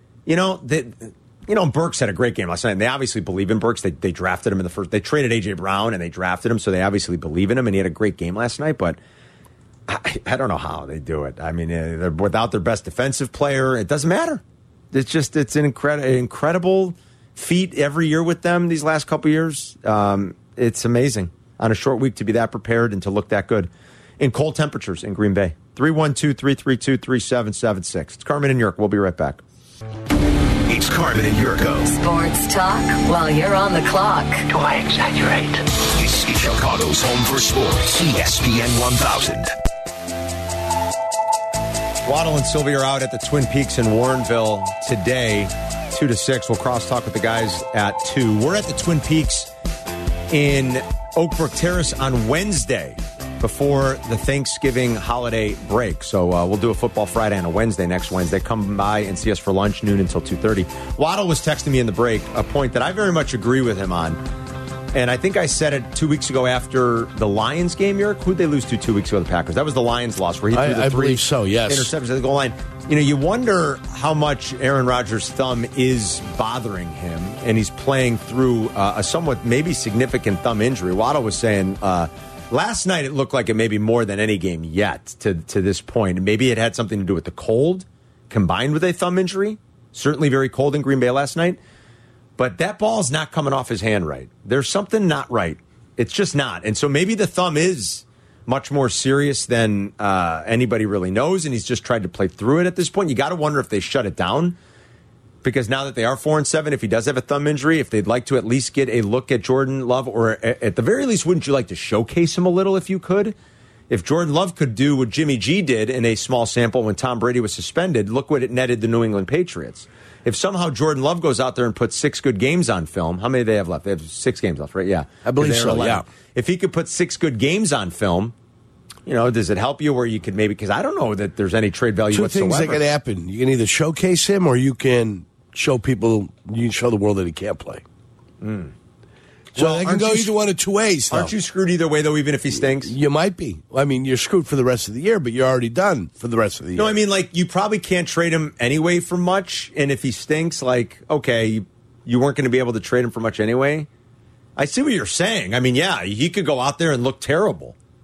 you know that you know Burks had a great game last night. And they obviously believe in Burks. They they drafted him in the first. They traded AJ Brown and they drafted him, so they obviously believe in him. And he had a great game last night, but. I, I don't know how they do it. I mean, eh, they're without their best defensive player. It doesn't matter. It's just it's an incredible incredible feat every year with them these last couple years. Um, it's amazing on a short week to be that prepared and to look that good in cold temperatures in Green Bay. 312-332-3776. It's Carmen and York. We'll be right back. It's Carmen and Yurko. Sports talk while you're on the clock. Do I exaggerate? This is Chicago's home for sports. E ESPN 1000. Waddle and Sylvie are out at the Twin Peaks in Warrenville today, 2 to 6. We'll crosstalk with the guys at 2. We're at the Twin Peaks in Oakbrook Terrace on Wednesday before the Thanksgiving holiday break. So uh, we'll do a football Friday and a Wednesday next Wednesday. Come by and see us for lunch noon until 2:30. Waddle was texting me in the break a point that I very much agree with him on. And I think I said it two weeks ago after the Lions game, Eric. Who'd they lose to two weeks ago? The Packers. That was the Lions loss where he threw I- the I three believe so, yes. interceptions at the goal line. You know, you wonder how much Aaron Rodgers' thumb is bothering him, and he's playing through uh, a somewhat maybe significant thumb injury. Waddle was saying uh, last night it looked like it may be more than any game yet to to this point, and maybe it had something to do with the cold combined with a thumb injury. Certainly, very cold in Green Bay last night but that ball's not coming off his hand right. There's something not right. It's just not. And so maybe the thumb is much more serious than uh, anybody really knows, and he's just tried to play through it at this point. You got to wonder if they shut it down because now that they are four and seven, if he does have a thumb injury, if they'd like to at least get a look at Jordan Love, or a- at the very least, wouldn't you like to showcase him a little if you could? If Jordan Love could do what Jimmy G did in a small sample when Tom Brady was suspended, look what it netted the New England Patriots. If somehow Jordan Love goes out there and puts six good games on film, how many do they have left? They have six games left, right? Yeah. I believe They're so, 11. yeah. If he could put six good games on film, you know, does it help you where you could maybe, because I don't know that there's any trade value Two whatsoever. things that can happen. You can either showcase him, or you can show people, you can show the world that he can't play. So Well, they can aren't go you- either one of two ways. though. Aren't you screwed either way, though, even if he stinks? You might be. I mean, you're screwed for the rest of the year, but you're already done for the rest of the year. No, I mean like you probably can't trade him anyway for much, and if he stinks, like okay, you, you weren't going to be able to trade him for much anyway. I see what you're saying. I mean, yeah, he could go out there and look terrible.